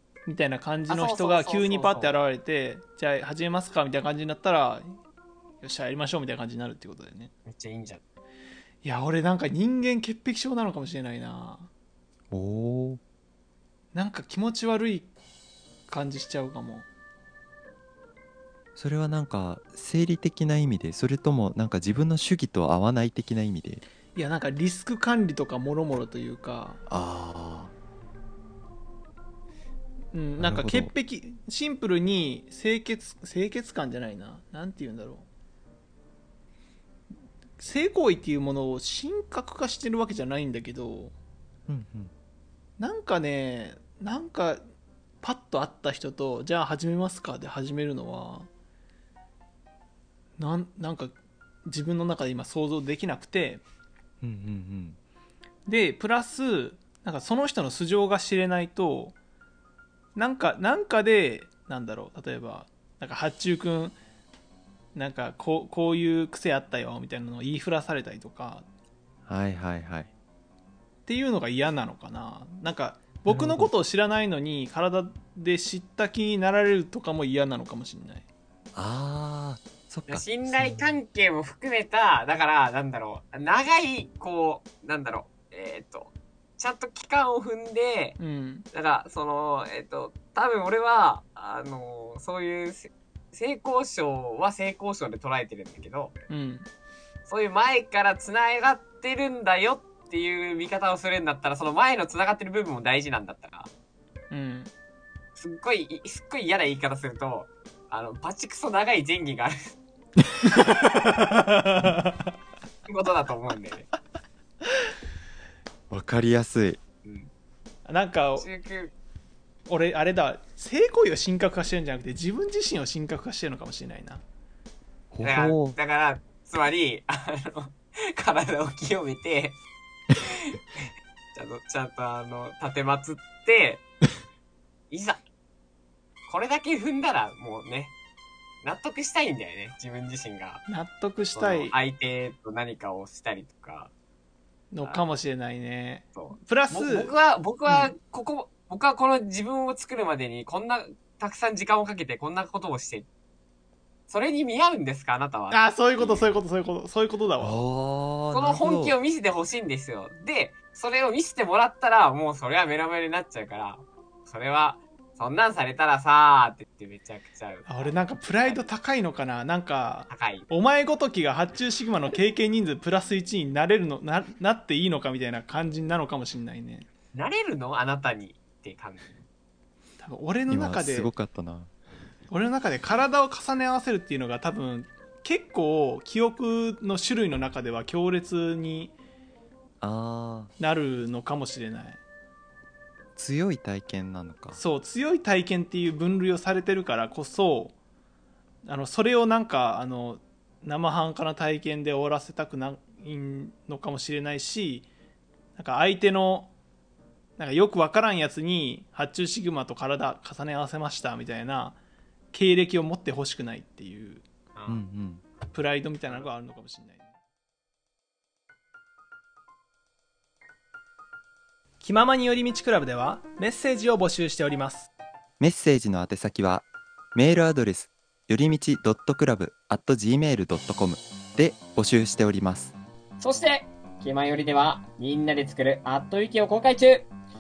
みたいな感じの人あがそうそうそうそう急にパッて現れてじゃあ始めますかみたいな感じになったらよっしゃやりましょうみたいな感じになるってことだよね。めっちゃいいんじゃん。いや俺なんか人間潔癖症なのかもしれないな。うんおおなんか気持ち悪い感じしちゃうかも。それはなんか生理的な意味でそれともなんか自分の主義と合わない的な意味でいやなんかリスク管理とかもろもろというかああうん、ななんるかほど潔癖シンプルに清潔清潔感じゃないななんて言うんだろう性行為っていうものを神格化してるわけじゃないんだけどうんうんなんかねなんかパッと会った人と「じゃあ始めますか」で始めるのはなんなんか自分の中で今想像できなくてうんうんでプラスなんかその人の素性が知れないとなんかなんかでなんだろう例えばなんか八中くんなんかこうこういう癖あったよみたいなのを言いふらされたりとかはいはいはいっていうのが嫌なのかななんか僕のことを知らないのに体で知った気になられるとかも嫌なのかもしれないあーそっか信頼関係も含めた、だから、なんだろう、長い、こう、なんだろう、えーっと、ちゃんと期間を踏んで、うんだから、その、えーっと、多分俺は、あの、そういうせ、性交渉は性交渉で捉えてるんだけど、うんそういう前から繋がってるんだよっていう見方をするんだったら、その前の繋がってる部分も大事なんだったら、うんすっごい、いすっごい嫌な言い方すると、あの、バチクソ長い前戯があることだと思うんだよね。わかりやすいうん。なんか中級、俺あれだ性行為を神格化してるんじゃなくて自分自身を神格化してるのかもしれないなほだからほ、だから、つまり、あの、 体を清めて、ちゃんと、ちゃんとあの、立てまつって、いざ、これだけ踏んだら、もうね、納得したいんだよね、自分自身が。納得したそいの相手と何かをしたりとか、のかもしれないねそう。プラスぼ僕は、僕はう、ここ、僕はこの自分を作るまでに、こんな、たくさん時間をかけて、こんなことをして、それに見合うんですか、あなたは。あーそういうことそういうことそういうことそういうことだあわーこなのるほど本気を見せてほしいんですよ。で、それを見せてもらったら、もうそれはメロメロになっちゃうから、それは、そんなんされたらさーって言ってめちゃくちゃあ俺なんかプライド高いのかななんか高い。お前ごときが発注シグマの経験人数プラス1になれるのななっていいのかみたいな感じなのかもしれないねなれるのあなたにって感じ。多分俺の中今ですごかったな俺の中で体を重ね合わせるっていうのが多分結構記憶の種類の中では強烈にあーなるのかもしれない強い体験なのかそう強い体験っていう分類をされてるからこそあのそれをなんかあの生半可な体験で終わらせたくないのかもしれないしなんか相手のなんかよくわからんやつに発注シグマと体重ね合わせましたみたいな経歴を持ってほしくないっていううんうんプライドみたいなのがあるのかもしれない。気ままに寄り道クラブではメッセージを募集しております。メッセージの宛先はメールアドレスよりみち .club.gmail.com で募集しておりますそして、気まよりでは、みんなで作るあっという間を公開中